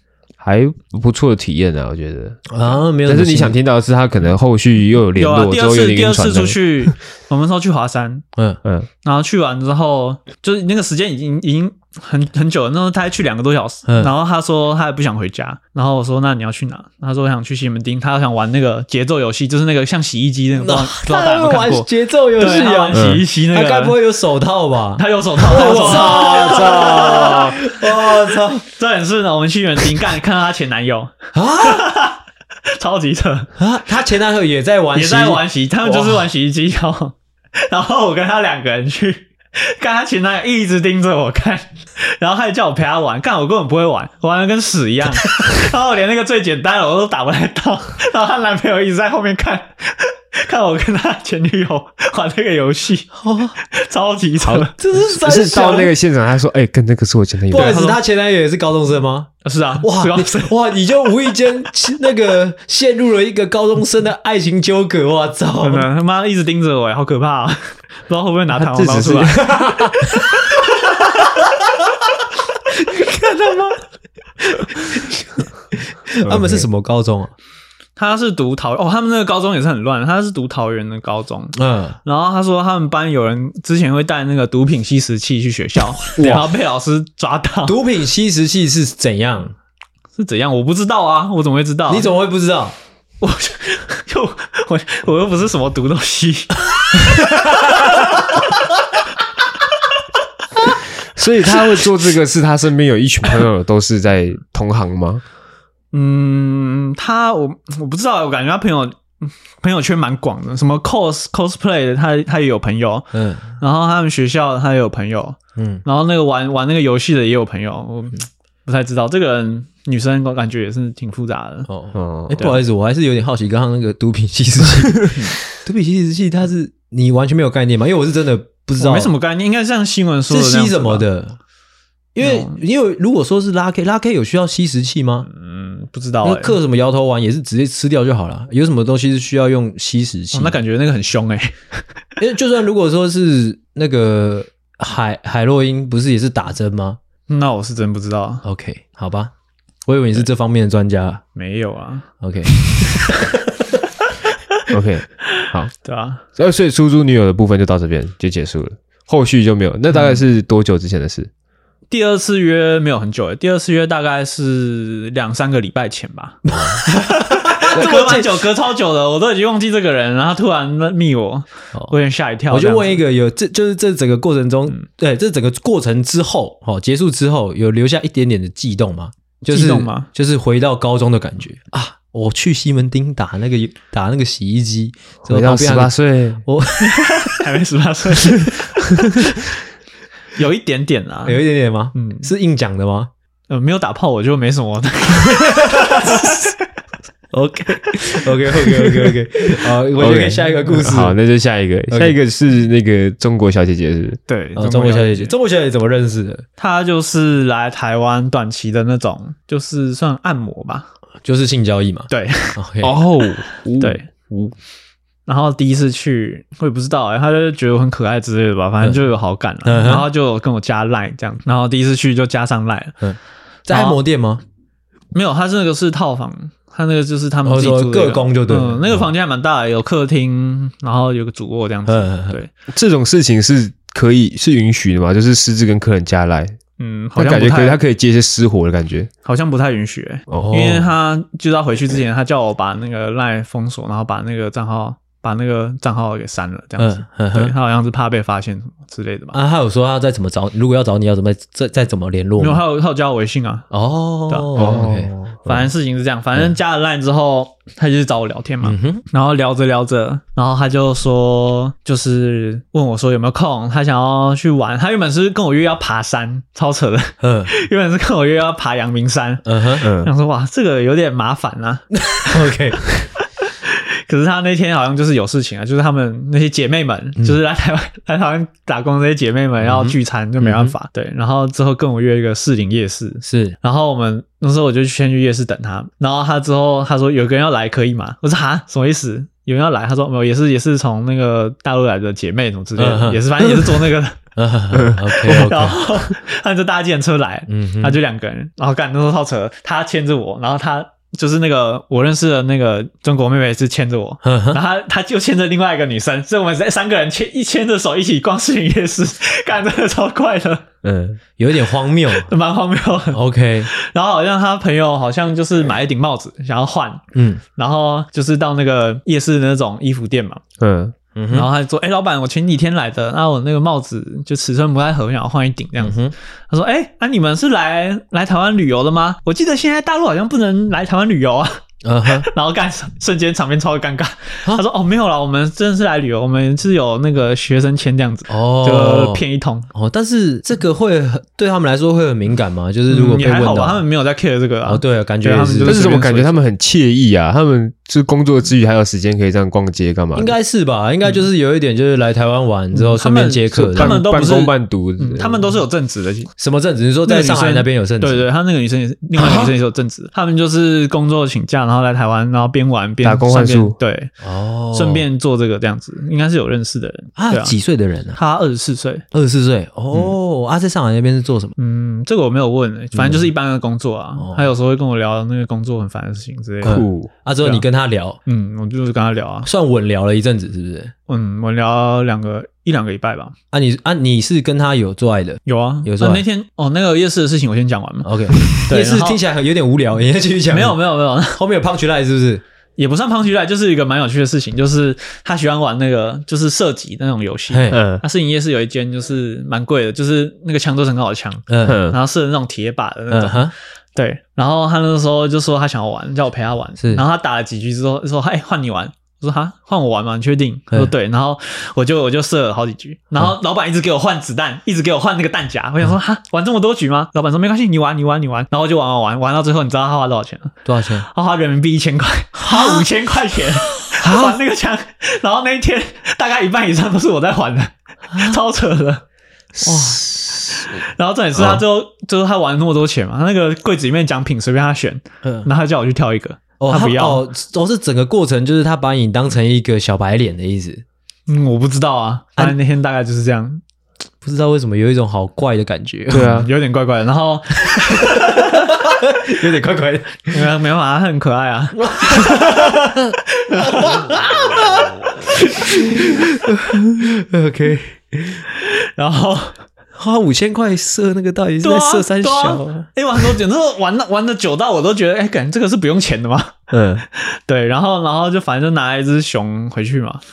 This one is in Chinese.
还不错的体验啊，我觉得。啊，没有什么但新的。是你想听到的是，他可能后续又有联有啊，络，第之二后又次点第晕二船次的出。去，我们那时候去华山，嗯嗯，然后去完之后，就是那个时间已经已经很很久了，那时候他还去两个多小时。嗯然后他说他也不想回家，然后我说那你要去哪？他说我想去西门町，他想玩那个节奏游戏，就是那个像洗衣机那个，不 知道不知道大家有没有看过？节奏游啊对，啊他玩洗衣机那他个，该不会有手套吧？他有手套，他有 手套。操！我 操！这很是呢，我们去远丁干看到她前男友， 啊超级扯，啊！他前男友也在玩，啊也在玩。洗， 他们就是玩洗衣机 哦。然后我跟他两个人去，看他前男友一直盯着我看， 然后他就叫我陪他玩，干我根本不会玩，我玩的跟屎一样， 然后我连那个最简单的我都打不太到， 然后她男朋友一直在后面看， 看我跟她前女友 玩那个游戏， 超级吵，哦这是 三是小到那个现场，他说：“哎，跟那个是我前男友不。好意思，他前男友也是高中生吗？是 啊，哇是啊你 哇，你就无意间那个陷入了一个高中生的爱情纠葛，我操真！的他妈一直盯着我，好可怕、啊！ 不知道会不会拿弹簧这刀只出是来。他们是什么高中啊？他是读桃哦，他们那个高中也是很乱，他是读桃园的高中。嗯，然后他说他们班有人之前会带那个毒品吸食器去学校，然后被老师抓到，毒品吸食器是怎样？是怎样？我不知道啊，我怎么会知道？你怎么会不知道？ 我就我我又不是什么毒都吸，所以他会做这个，是他身边有一群朋友都是在同行吗？ 嗯，他我我不知道，我感觉他朋友嗯朋友圈蛮广的，什么 cos cosplay 的，他他也有朋友，嗯然后他们学校他也有朋友，嗯，然后那个玩玩那个游戏的也有朋友，我不太知道这个人女生我感觉也是挺复杂的。哦，哦嗯哎、，不好意思，啊我还是有点好奇，刚刚那个毒品吸食 器，毒品吸食器它是你完全没有概念吗？因为我是真的不知我道，没什么概念，应该像新闻说是的那样吸子什么吧？的。因为因为如果说是拉 K 拉 K 有需要吸食器吗？嗯，不知道、那欸。嗑什么摇头丸也是直接吃掉就好了。有什么东西是需要用吸食器？哦那感觉那个很凶哎、因为就算如果说是那个海海洛因，不是也是打针吗 那我是真不知道， ？OK，好吧，我以为你是这方面的专家。没有啊， OK， OK，好，对啊，所以所以出租女友的部分就到这边就结束了，后续就没有。那大概是多久之前的事？第二次约没有很久、欸，第二次约大概是两三个礼拜前吧。哦 隔蛮久，隔超久的，我都已经忘记这个人，然后突然密我，哦我有点吓一跳。我就问这样一个有这就是这整个过程中，嗯对这整个过程之后，哦，结束之后有留下一点点的悸动吗？就是悸动吗就是回到高中的感觉啊！我去西门町打那个打那个洗衣机，嗯回到十八，岁，我，子还没十八岁， 有一点点啦 有一点点吗？嗯是硬讲的吗？呃，没有打炮我就没什么。 OK OK OK OK OK，好，我就 OK 给下一个故事。好，那就下一个，下一个是那个中国小姐姐是对哦，中国小姐姐，中国小姐姐怎么认识的？她就是来台湾短期的那种，就是算按摩吧。就是性交易嘛。对 OK，哦，对，呜，然后第一次去，我也不知道、欸，她就觉得我很可爱之类的吧，反正就有好感了、嗯哼然后就跟我加 line 这样，然后第一次去就加上 line 了。在按摩店吗？没有，他是那个是套房，他那个就是他们哦自己住的说各工就对了嗯，那个房间还蛮大的，有客厅，然后有个主卧这样子。嗯嗯嗯对，哦这种事情是可以是允许的嘛？就是私自跟客人加来，嗯，好那像感不觉可以，他太，可以接一些私活的感觉。好像不太允许、欸哦因为他就是他回去之前，他叫我把那个赖封锁，然后把那个账号把那个账号给删了，这样子嗯。嗯对哼。他好像是怕被发现什么之类的吧？啊，他有说他再怎么找，如果要找你要怎么再再怎么联络没有，吗？他有他有加我微信啊。哦对啊，OK，反正事情是这样，反正加了 line 之后，他就是找我聊天嘛。嗯哼，然后聊着聊着，然后他就说，就是问我说有没有空，他想要去玩。他原本是跟我约要爬山，超扯的， 嗯原本是跟我约要爬阳明山。嗯哼想说哇，这个有点麻烦啊。 ，OK，可是他那天好像就是有事情啊，就是他们那些姐妹们，嗯就是来台湾 来台湾打工的那些姐妹们要聚餐，就没办嗯法。对，然后之后跟我约一个士林夜市，是然后我们那时候我就先去夜市等他，然后他之后他说有个人要来可以吗？我说哈什么意思？有人要来？他说没有，也是也是从那个大陆来的姐妹什么之类的，嗯哼也是反正也是坐那个 的， 嗯嗯，OK 然 OK，后他就搭计程车来，嗯他哼，就两个人，然后干那时候超扯，他牵着我，然后他就是那个我认识的那个中国妹妹是牵着我。嗯哼然后他他就牵着另外一个女生，所以我们在三个人牵一牵着手一起逛市林夜市，干真的超快的，嗯，有一点荒谬。蛮荒谬的。 OK，然后好像他朋友好像就是买一顶帽子想要换，嗯然后就是到那个夜市的那种衣服店嘛，嗯，嗯然哼，后他就说：“哎、老板，我前几天来的，那我那个帽子就尺寸不太合，我想要换一顶这样嗯子。哼，他说：“哎、那、你们是来来台湾旅游的吗？我记得现在大陆好像不能来台湾旅游啊。 嗯哼，然后干瞬间场面超尴尬。啊他说：“哦，没有啦，我们真的是来旅游，我们是有那个学生签这样子，哦，就骗一通。哦，但是这个会很对他们来说会很敏感吗？就是如嗯果被也还问好吧，他到们，没有在 care 这个啊。哦，对啊，感觉对也他们是就但是怎么随便感说觉一他们很惬意啊？他们就工作之余还有时间可以这样逛街干嘛的？应该是吧？应该就是有一点，就是来台湾玩之后嗯顺便接客他的，半们都不半是工半读，呃嗯，他们都是有正职的，其实什么证子？你说在上海那边有证子？对对，他那个女生也是，另外一个女生也是有正 职，他们就是工作请假，然后来台湾，然后边玩边打工换顺便宿对，哦，顺便做这个这样子，应该是有认识的人对啊，啊。几岁的人啊？他二十四岁，二十四岁哦，啊，在上海那边是做什么？嗯，这个我没有问、欸，反正就是一般的工作啊。哦他有时候会跟我聊那个工作很烦的事情之类的。酷。啊，之后你跟他聊，嗯，我就是跟他聊啊，算稳聊了一阵子，是不是？嗯，我聊两个一两个礼拜吧。啊，你啊，你是跟他有做爱的有啊，有时候啊那天哦，那个夜市的事情我先讲完嘛。 ？OK， 对也是然后听起来有点无聊，你先继续 讲。没有，没有没有，后面有 punch line 是不是？也不算胖菊赖，就是一个蛮有趣的事情，就是他喜欢玩那个就是射击 那种游戏。嘿，嗯他摄影夜市有一间就是蛮贵的，就是那个枪都是很好的枪，嗯嗯然后是那种铁靶的那嗯种。哈，对，然后他那时候就说他想要玩，叫我陪他玩。是然后他打了几局之后说：“哎，换你玩。”我说：“哈，换我玩吗？你确定？”他说：“嗯对。”然后我就我就射了好几局，然后老板一直给我换子弹，一直给我换那个弹夹。我想说：“哈，玩这么多局吗？”老板说：“没关系，你玩，你玩，你玩。”然后我就玩玩玩，玩到最后，你知道他花多少钱吗？多少钱？他花人民币一千块，花五千块钱 玩那个枪，然后那一天大概一半以上都是我在还的，超扯的。哇！然后重点是他最后，最后他玩那么多钱嘛，他那个柜子里面奖品随便他选，嗯然后他叫我去挑一个，哦，他不要，哦，哦，是整个过程就是他把你当成一个小白脸的意思，嗯，我不知道啊，反正那天大概就是这样，不知道为什么有一种好怪的感觉，对啊嗯，有点怪怪的。然后有点怪怪的。没有没办法，他很可爱啊。 OK，然后花五千块射那个到底是对在啊，射三对小啊，哎，玩很多久，那时候玩玩的久到我都觉得，哎，感觉这个是不用钱的吗？嗯，对，啊然后然后就反正就拿了一只熊回去嘛，